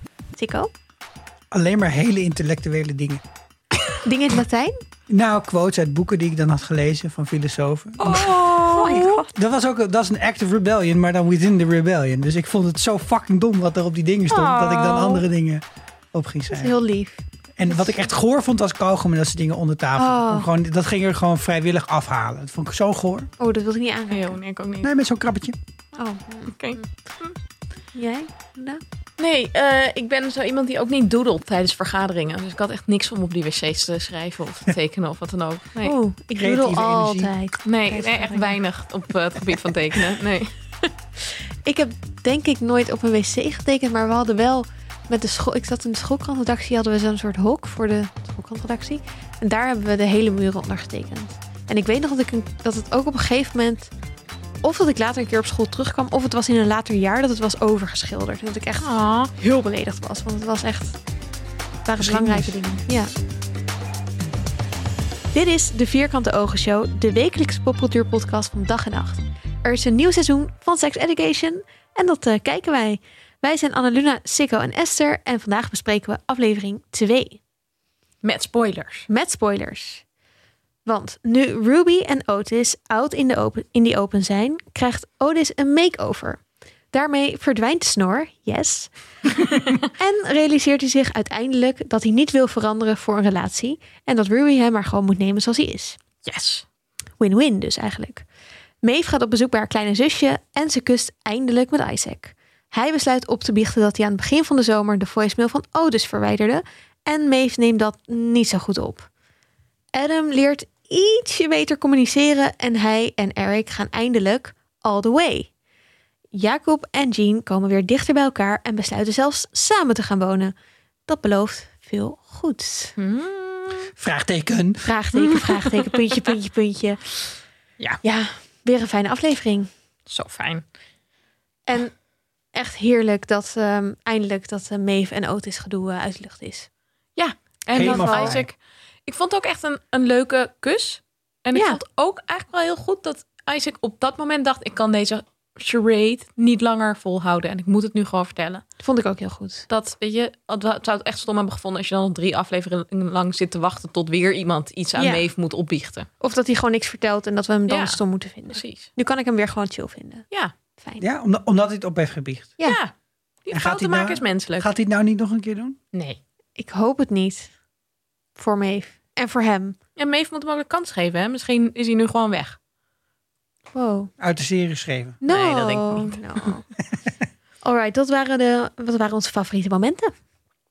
Tico? Alleen maar hele intellectuele dingen. Dingen in het Latijn? Nou, quotes uit boeken die ik dan had gelezen van filosofen. Oh, mijn god. Dat was ook dat is een act of rebellion, maar dan within the rebellion. Dus ik vond het zo fucking dom wat er op die dingen stond, dat ik dan Oh. andere dingen op ging Dat is schrijven. heel lief. En wat ik echt goor vond was kauwgom en dat soort dingen onder tafel. Oh. Om Gewoon, dat ging er gewoon vrijwillig afhalen. Dat vond ik zo goor. Oh, dat wil ik niet aanraken. Nee, joh, nee, ik ook niet. Nee, met zo'n krabbetje. Oh, Oké. jij? Nou, Nee, eh, ik ben zo iemand die ook niet doodelt tijdens vergaderingen. Dus ik had echt niks om op die wc's te schrijven of te tekenen of wat dan ook. Nee, Oeh, Oh, ik Creatieve doodle energie. altijd. nee, Tijdens nee, echt vergaderingen. weinig op eh, het gebied van tekenen. Nee. Ik heb denk ik nooit op een wc getekend, maar we hadden wel met de school. Ik zat in de schoolkrantredactie, hadden we zo'n soort hok voor de schoolkrantredactie. En daar hebben we de hele muren onder getekend. En ik weet nog dat, ik een- dat het ook op een gegeven moment. Of dat ik later een keer op school terugkwam, of het was in een later jaar dat het was overgeschilderd. En dat ik echt Ah. heel beledigd was, want het was echt. Het waren belangrijke dingen. Ja. Dit is de Vierkante Ogen Show, de wekelijkse popcultuurpodcast van dag en nacht. Er is een nieuw seizoen van Sex Education en dat eh, kijken wij. Wij zijn Annaluna, Sikko en Esther en vandaag bespreken we aflevering 2 Met spoilers. met spoilers. Want nu Ruby en Otis oud in, de open, in die open zijn, krijgt Otis een makeover. Daarmee verdwijnt de snor, yes. en realiseert hij zich uiteindelijk dat hij niet wil veranderen voor een relatie. En dat Ruby hem maar gewoon moet nemen zoals hij is. Yes. Win-win dus eigenlijk. Maeve gaat op bezoek bij haar kleine zusje en ze kust eindelijk met Isaac. Hij besluit op te biechten dat hij aan het begin van de zomer de voicemail van Otis verwijderde en Maeve neemt dat niet zo goed op. Adam leert ietsje beter communiceren en hij en Eric gaan eindelijk all the way. Jacob en Jean komen weer dichter bij elkaar en besluiten zelfs samen te gaan wonen. Dat belooft veel goeds. Hmm. Vraagteken. Vraagteken, vraagteken, puntje, puntje, puntje. Ja. Ja, weer een fijne aflevering. Zo fijn. En echt heerlijk dat ehm, eindelijk dat eh, Maeve en Otis gedoe eh, uit de lucht is. En Helemaal dan fijn. Isaac. Ik vond ook echt een, een leuke kus. En ik Ja. vond ook eigenlijk wel heel goed dat Isaac op dat moment dacht... ik kan deze charade niet langer volhouden. En ik moet het nu gewoon vertellen. Dat vond ik ook heel goed. Dat, weet je, het wa- het zou het echt stom hebben gevonden als je dan nog drie afleveringen lang zit te wachten tot weer iemand iets aan Ja. Maeve moet opbiechten. Of dat hij gewoon niks vertelt en dat we hem dan Ja. stom moeten vinden. Precies. Nu kan ik hem weer gewoon chill vinden. Ja. Fijn. Ja, omdat, omdat hij het op heeft gebiecht. Ja. Ja. Die En gaat fouten hij maken nou- is menselijk. Gaat hij het nou niet nog een keer doen? Nee. Ik hoop het niet. Voor Maeve. En voor hem. En Maeve moet hem ook een kans geven. Hè? Misschien is hij nu gewoon weg. Wow. Uit de serie geschreven. No. Nee, dat denk ik niet. No. Alright, dat waren, de, wat waren onze favoriete momenten.